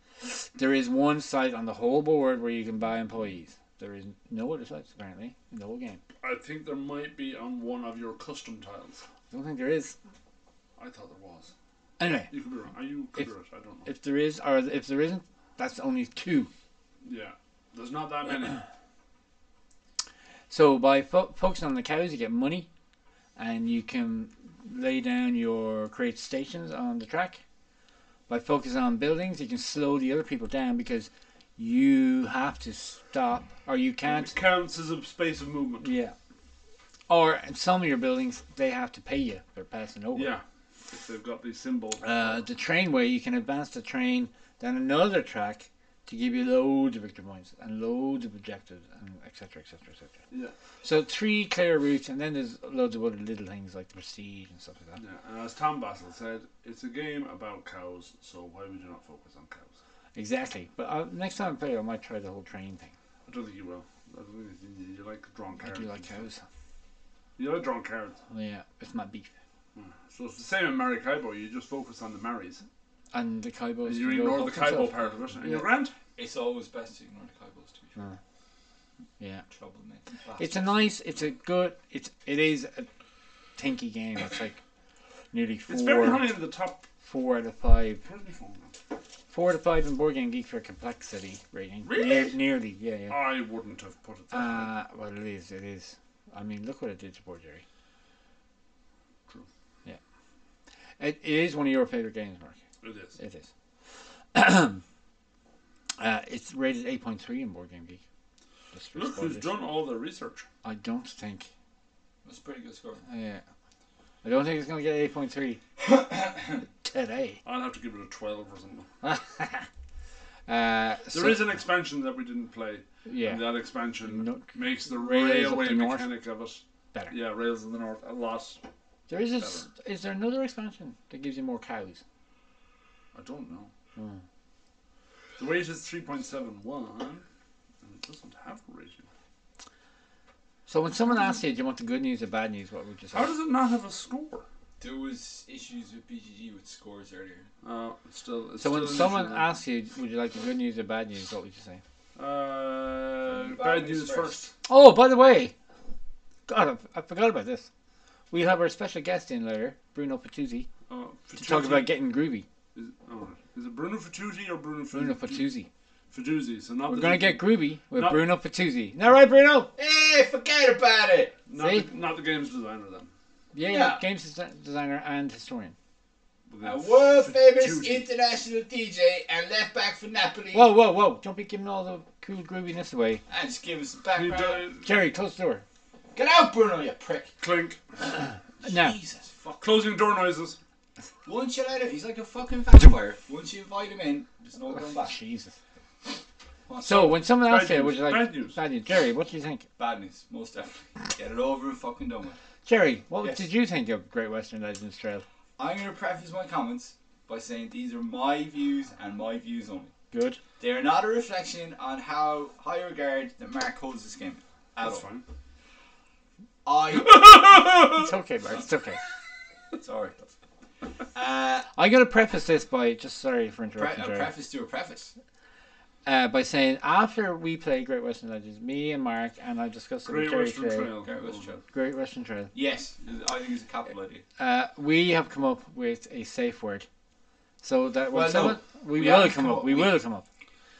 There is one site on the whole board where you can buy employees. There is no other sites apparently in the whole game. I think there might be on one of your custom tiles. I don't think there is. I thought there was. Anyway, You could be wrong. Are you could If- be right. I don't know. if there is or if there isn't, that's only two. yeah, there's not that many. So by fo- focusing on the cows, you get money, and you can lay down your create stations on the track. By focusing on buildings, you can slow the other people down because you have to stop, or you it can't. counts as a space of movement. Yeah. Or in some of your buildings, they have to pay you for passing over. Yeah, if they've got the symbol. Uh, the trainway, you can advance the train down another track to give you loads of victory points and loads of objectives and etc. etc. etc. yeah, So three clear routes, and then there's loads of other little things like prestige and stuff like that. yeah. And as Tom Bassel said, it's a game about cows, so why would you not focus on cows? Exactly. But uh, next time I play, I might try the whole train thing. I don't think you will. I don't think you, you like drawn I cards. do like and cows. stuff. You like drawn cards. Yeah, it's my beef. So it's the same in Maracaibo. You just focus on the Marys. And the Kaibos. And you can go ignore the fuck themselves. Kaibo part of it. And Yeah. you're grand. It's always best to ignore the cowboys to be sure. Yeah. Trouble, mate. It's a nice. It's a good. It's it is a tinky game. It's like nearly four It's very high in the top. four out of five. Where's my phone? gone? Four out of five in Board Game Geek for complexity rating. Really? nearly. Yeah. Yeah. I wouldn't have put it that way. Uh, well, it is. It is. I mean, look what it did to Board Jerry. True. Yeah. It, it is one of your favorite games, Mark. It is. It is. uh, it's rated 8.3 in Board Game Geek. Just for Look who's spoilers. done all the research. I don't think. That's a pretty good score. Yeah. I don't think it's going to get 8.3 today. I'll have to give it a 12 or something. Uh, There is an expansion that we didn't play. Yeah. And that expansion No- makes the Rails of railway the North. mechanic of it. better. Yeah, Rails of the North a lot. There is a s is there another expansion that gives you more cows? I don't know. Hmm. The weight is 3.71, and it doesn't have a rating. So when someone asks you, do you want the good news or bad news, what would you say? How does it not have a score? There was issues with BGG with scores earlier. Oh, it's still. It's So when still an someone issue then. asks you, would you like the good news or bad news, what would you say? uh, bad news first. Oh, by the way, God, I, I forgot about this. We have our special guest in later, Bruno Patuzzi, Oh, to talk Fatuzzi. about getting groovy. Is, oh, is it Bruno Fatuzzi or Bruno Bruno Patuzzi. Fatuzzi. So not We're the- gonna get groovy with No. Bruno Patuzzi. Is that right, Bruno? Hey, forget about it. not see? the, not the games designer then. Yeah, Yeah. games desi- designer and historian. We're A gonna world famous Fatuzzi. international DJ and left back for Napoli. Whoa, whoa, whoa! Don't be giving all the cool grooviness away. And just give us the He background. died- Jerry, close the door. Get out, Bruno, you prick. Clink. Now, Jesus fuck. Closing door noises. Once you let him, he's like a fucking vampire. Once you invite him in, there's no going back. Jesus. What's So when someone Bad else said, news, "Would you like bad news. Jerry, what do you think? Bad news, most definitely. Get it over and fucking done with. Jerry, what Yes. did you think of Great Western Legends Trail? I'm going to preface my comments by saying these are my views and my views only. Good. They are not a reflection on how high regard that Mark holds this game. At That's all. fine. I. It's okay, Mark. It's okay. Sorry. Uh, I'm gonna preface this by just sorry for pre- interrupting, a Jerry. preface to a preface. uh, by saying after we play Great Western Legends, me and Mark and I discussed it with Great Jerry Western today, Trail. Great West Trail. Great Western Trail. Yes, I think it's a capital idea. Uh, we have come up with a safe word, so that when Well, no. someone we, We will haven't come come up, up- we, we- will come up,